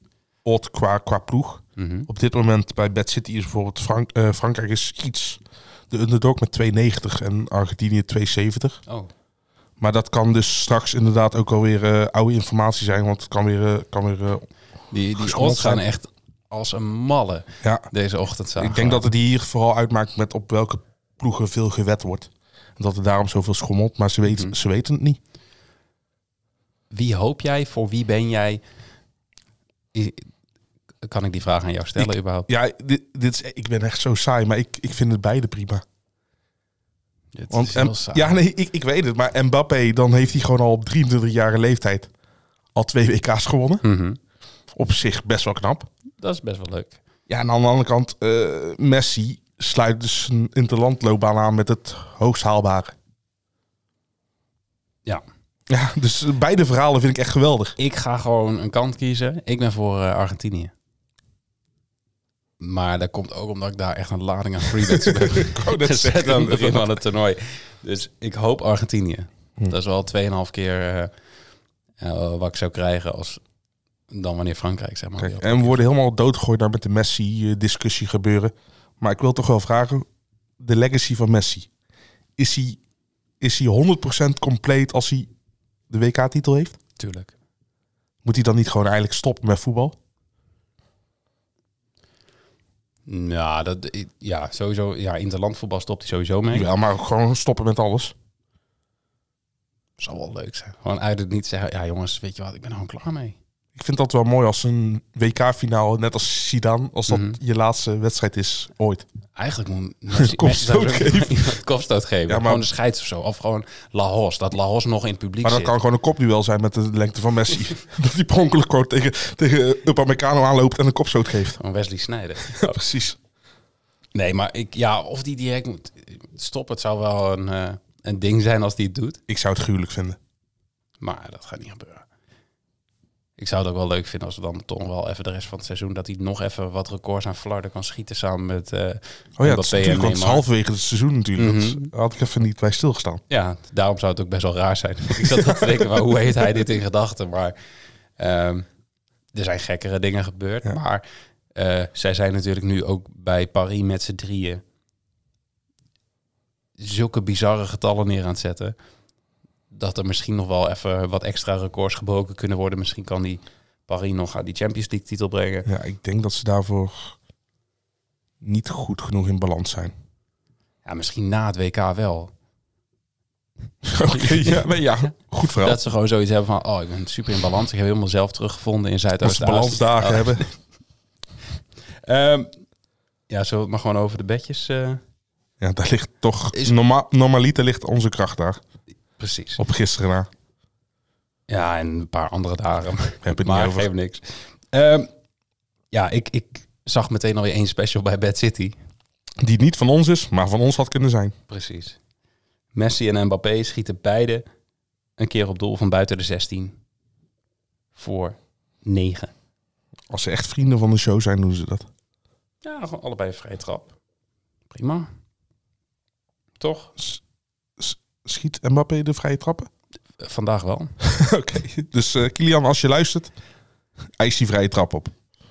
odd qua, qua ploeg. Mhm. Op dit moment bij Bad City is bijvoorbeeld Frank, eh, Frankrijk is iets de underdog met 290 en Argentinië 270. Oh, Maar dat kan dus straks inderdaad ook alweer eh oude informatie zijn, want het kan weer... eh, kan weer eh, die, die Geschommeld odds gaan zijn. echt als een malle ja, deze ochtend zagen. ik denk dat het hier vooral uitmaakt met op welke ploegen veel gewet wordt. En dat er daarom zoveel schommelt, maar ze weten, ze weten het niet. Wie hoop jij? Voor wie ben jij? I- Kan ik die vraag aan jou stellen Ik- überhaupt? Ja, dit, dit is, ik ben echt zo saai, maar ik, ik vind het beide prima. Het Want is Em- heel saai. ja, nee, ik, ik weet het. Maar Mbappé, dan heeft hij gewoon al op 23-jarige leeftijd al twee WK's gewonnen. Mhm. Op zich best wel knap. Dat is best wel leuk. Ja, en aan de andere kant, eh, Messi sluit dus een interlandloopbaan aan met het hoogst haalbare. Ja. Ja, dus beide verhalen vind ik echt geweldig. Ik ga gewoon een kant kiezen. Ik ben voor eh, Argentinië. Maar dat komt ook omdat ik daar echt een lading aan freebets heb wou net gezet zeggen, aan het begin inderdaad. van het toernooi. Dus ik hoop Argentinië. Hm. Dat is wel 2,5 keer eh, eh, wat ik zou krijgen als dan wanneer Frankrijk, zeg maar. Kijk, weer op- en we worden helemaal doodgegooid daar met de Messi-discussie gebeuren. Maar ik wil toch wel vragen, de legacy van Messi. Is hij, is hij 100% compleet als hij de WK-titel heeft? Tuurlijk. Moet hij dan niet gewoon eigenlijk stoppen met voetbal? Ja, dat, ik- ja, sowieso. Ja, interlandvoetbal stopt hij sowieso mee. Ja, maar ook gewoon stoppen met alles. Zou wel leuk zijn. Gewoon uit het niet zeggen, ja jongens, weet je wat, ik ben er gewoon klaar mee. Ik vind dat wel mooi als een WK-finale, net als Zidane, als dat Mhm. je laatste wedstrijd is ooit. Eigenlijk moet Messi- Kopstoot Messi zou geven. iemand een kopstoot geven. Ja, maar- Gewoon de scheids of zo. Of gewoon Lahos. Dat Lahos nog in het publiek Maar dat zit. kan gewoon een kopduel zijn met de lengte van Messi. dat hij per ongeluk gewoon tegen, tegen Upamecano aanloopt en een kopstoot geeft. Gewoon Wesley Sneijder. Precies. nee, maar ik, ja, of die direct moet stoppen. Het zou wel een, eh, een ding zijn als die het doet. Ik zou het gruwelijk vinden. Oh Maar dat gaat niet gebeuren. Ik zou het ook wel leuk vinden als we dan toch wel even de rest van het seizoen... dat hij nog even wat records aan Flarden kan schieten samen met... eh, Oh ja, Mbappé dat is, en natuurlijk, want het is Neymar. halverwege het seizoen natuurlijk. Dat Mhm. had ik even niet bij stilgestaan. Ja, daarom zou het ook best wel raar zijn. ik zat wel te denken, maar hoe heeft hij dit in gedachten? Maar ehm, er zijn gekkere dingen gebeurd. Ja. Maar eh, zij zijn natuurlijk nu ook bij Paris met z'n drieën zulke bizarre getallen neer aan het zetten. Dat er misschien nog wel even wat extra records gebroken kunnen worden. Misschien kan die Paris nog aan die Champions League titel brengen. Ja, ik denk dat ze daarvoor niet goed genoeg in balans zijn. Ja, misschien na het WK wel. Oké, ja, nee, ja, goed verhaal. Dat ze gewoon zoiets hebben van, oh, ik ben super in balans. Ik heb helemaal zelf teruggevonden in Als ze Zuidoost-Azië. balansdagen Oh. hebben. Ehm, ja, zullen we het maar gewoon over de bedjes? eh, Ja, daar ligt toch... Is- Norma normaliter ligt onze kracht daar. Precies. Op gisteren na. Ja, en een paar andere dagen. Heb het maar niet over. geeft niks. Ehm, ja, ik, ik zag meteen alweer één special bij Bad City. Die niet van ons is, maar van ons had kunnen zijn. Precies. Messi en Mbappé schieten beide een keer op doel van buiten de 16. Voor 9. Als ze echt vrienden van de show zijn, doen ze dat. Ja, gewoon allebei een vrije trap. Prima. Toch? Schiet Mbappé de vrije trappen? Eh, Vandaag wel. Oké, dus eh, Kilian, als je luistert, eis die vrije trap op.